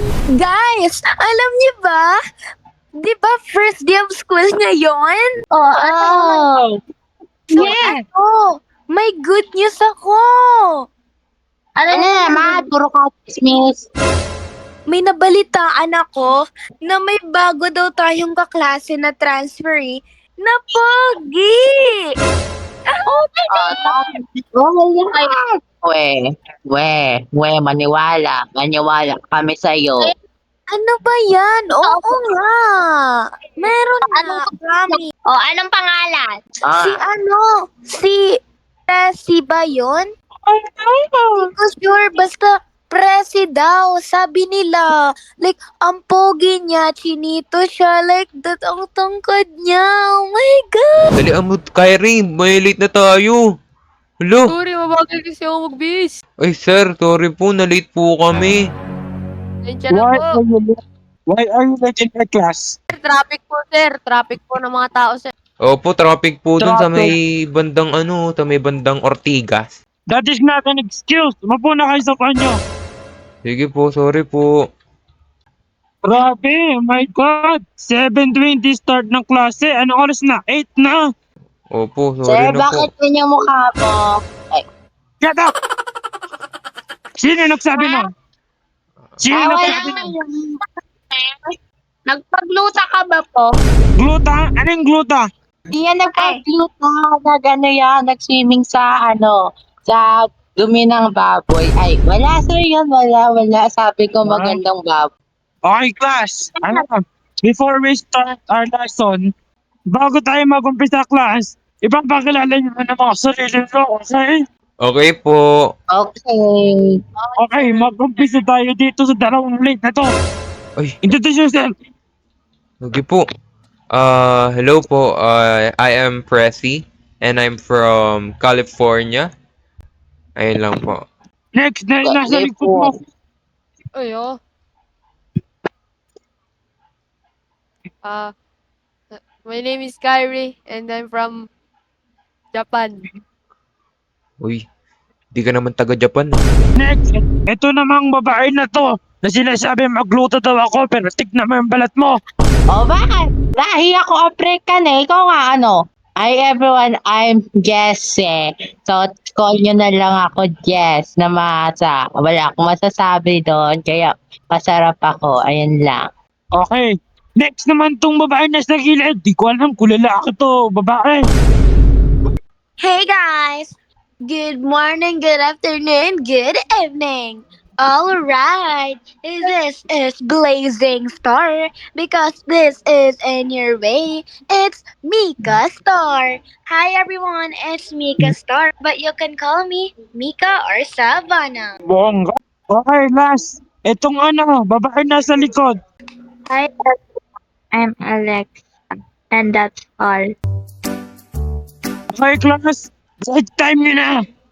Guys, alam niyo ba? Di ba first day of school ngayon? Oh, oh. Yeah. Ano? May good news ako. Ano na, ma? Puro ka, miss. May nabalitaan ako na may bago daw tayong kaklase na transferee na pogi. Oh, oh, yan. We, we, we, maniwala. Maniwala kami sa'yo. Ano ba yan? Oo nga. Meron na. Promise. Oh, anong pangalan? Si Ah, ano? Si Presi ba yun? Hindi ko sure. Basta Presi daw. Sabi nila. Like, ang pogi niya. Chinito siya. Like, that ang tangkad niya. Oh my God. Dali mo, Kyrie, may late na tayo. Hello? Sorry, mabagal kasi ako mag-bis. Ay sir, sorry po, na-late po kami. Tensya na Why po. are you Why are you late in my class? Sir, traffic po, sir. Traffic po ng mga tao, sir. Opo, traffic po dun sa may bandang ano, sa may bandang Ortigas. That is not an excuse. Mapo na kayo sa kanyo. Sige po, sorry po. Grabe, my God. 7.20 start ng klase. Anong oras na? 8 na. Opo, sir, sorry na po. bakit yun yung mukha mo? Shut up! Sino nagsabi mo? Sino Ah, wala nagsabi mo? Nagpagluta ka ba po? Gluta? Anong gluta? Di yan nagpag-gluta. Nag, ano yan, nag-swimming sa, ano, sa dumi ng baboy. Ay, wala sir yun, wala, wala. Sabi ko magandang baboy. Okay, class. Ano? Before we start our lesson, bago tayo mag-umpisa class, ipapakilala niyo na mga sarili nyo. Okay? Okay po. Okay. Okay, mag-umpisa tayo dito sa dalawang link na to. Ay. Introduce yourself. Sige po. Uh, hello po. Uh, I am Pressy and I'm from California. Ayun lang po. Next, na nasa likod mo. Ay, oh. Ah, my name is Kyrie and I'm from Japan. Uy, di ka naman taga-Japan. Next, ito namang babae na to na sinasabi magluto daw ako pero tignan mo yung balat mo. O, bakit? Lahi ako opre ka na. Ikaw nga, ano? Hi everyone, I'm Jesse. So, call nyo na lang ako Jess na masa. Wala akong masasabi doon, kaya pasarap ako. Ayun lang. Okay. Next naman tong babae na sa gilid. Di ko alam kung lalaki to, babae. Hey guys! Good morning, good afternoon, good evening. All right, this is Blazing Star because this is in your way. It's Mika Star. Hi everyone, it's Mika mm. Star, but you can call me Mika or Savannah. Bongga. Okay, last. Itong ano, babae na sa likod. Hi, I'm Alex. And that's all. Okay, class. Break time nyo na.